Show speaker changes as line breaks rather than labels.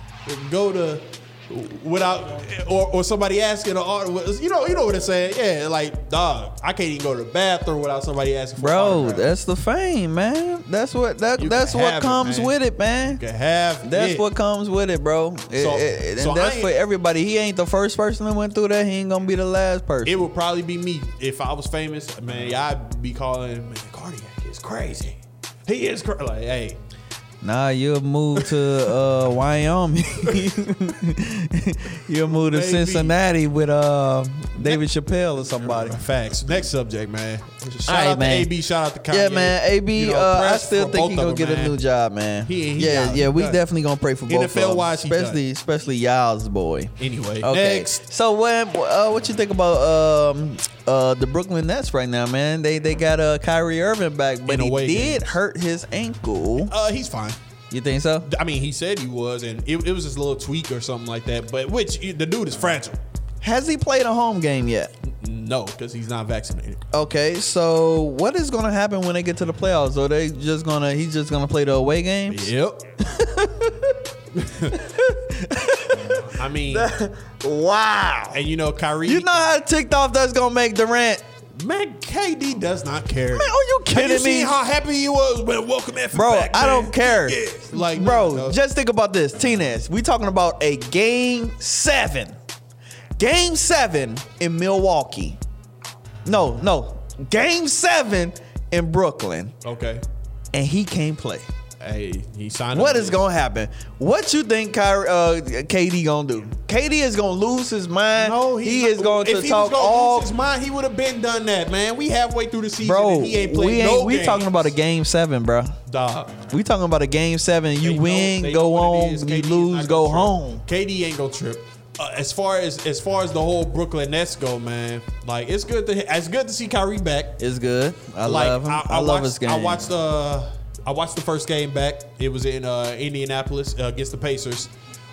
go to without or, or somebody asking an artist. You know, you know what I'm saying? Yeah, like dog, I can't even go to the bathroom without somebody asking. For an
Bro,
autograph.
that's the fame, man. That's what that
You can
that's what
have it,
comes
man.
with it, man.
you can have.
That's
it.
what comes with it, bro. It-
So-
it- and
so I
that's
ain't-
for everybody. He ain't the first person that went through that. He ain't gonna be the last person.
It would probably be me if I was famous. Man, I'd be calling man cardiac. is crazy. He is crazy. Like, hey,
Nah, you'll move to uh, Wyoming. you'll move to
Maybe.
Cincinnati with uh, David Chappelle or somebody.
Facts. Next subject, man. Shout
Alright,
out to
man.
AB. Shout out to Kanye.
Yeah, man. AB,
You know,
uh, I
press
still
for both
think he
of them,
gonna get a
man.
new job, man.
He- he
yeah,
done.
yeah. We
Done.
definitely gonna pray for both.
NFL
of them,
wise, he done.
especially especially y'all's boy.
Anyway,
Okay.
next.
So what uh, what you think about um, uh, the Brooklyn Nets right now, man? They they got uh, Kyrie Irving back, but
In
he
away
did
games.
hurt his ankle.
Uh, he's fine.
You think so?
I mean, he said he was, and it, it was just a little tweak or something like that. But which the dude is fragile.
Has he played a home game yet?
No, because he's not vaccinated.
Okay, so what is gonna happen when they get to the playoffs? Are they just gonna he's just gonna play the away games?
Yep. I mean,
wow.
and you know, Kyrie.
You know how ticked off that's gonna make Durant.
man, KD does not care.
Man, are you
Have you
kidding me?
seen how happy he was when welcome F
Bro,
back,
I
man?
don't care.
Yeah. Like,
bro,
no.
just think about this. Tinez, we talking about a game seven. Game seven in Milwaukee. No, no. Game seven in Brooklyn.
okay.
And he can't play.
Hey, he signed.
What
up.
is gonna happen? What you think Kyrie, uh, KD gonna do? KD is gonna lose his mind.
No, he's
he
not-
is going
if
to
he
talk
was gonna
all.
lose his mind. He would have been done that, man. We halfway through the season,
Bro,
and he ain't played
we ain't.
no
we
games.
talking about a game seven, bro.
Dog.
We talking about a game seven. You
They know-
win,
they know
go
what it
on.
is.
You
KD is
lose,
not
go
gonna trip.
home.
KD ain't gonna trip. Uh, as far as as far as the whole Brooklyn Nets go, man, like it's good to it's good to see Kyrie back.
It's good. I
like
love him. I, love
watched,
his game.
I watched uh I watched the first game back. It was in uh, Indianapolis uh, against the Pacers.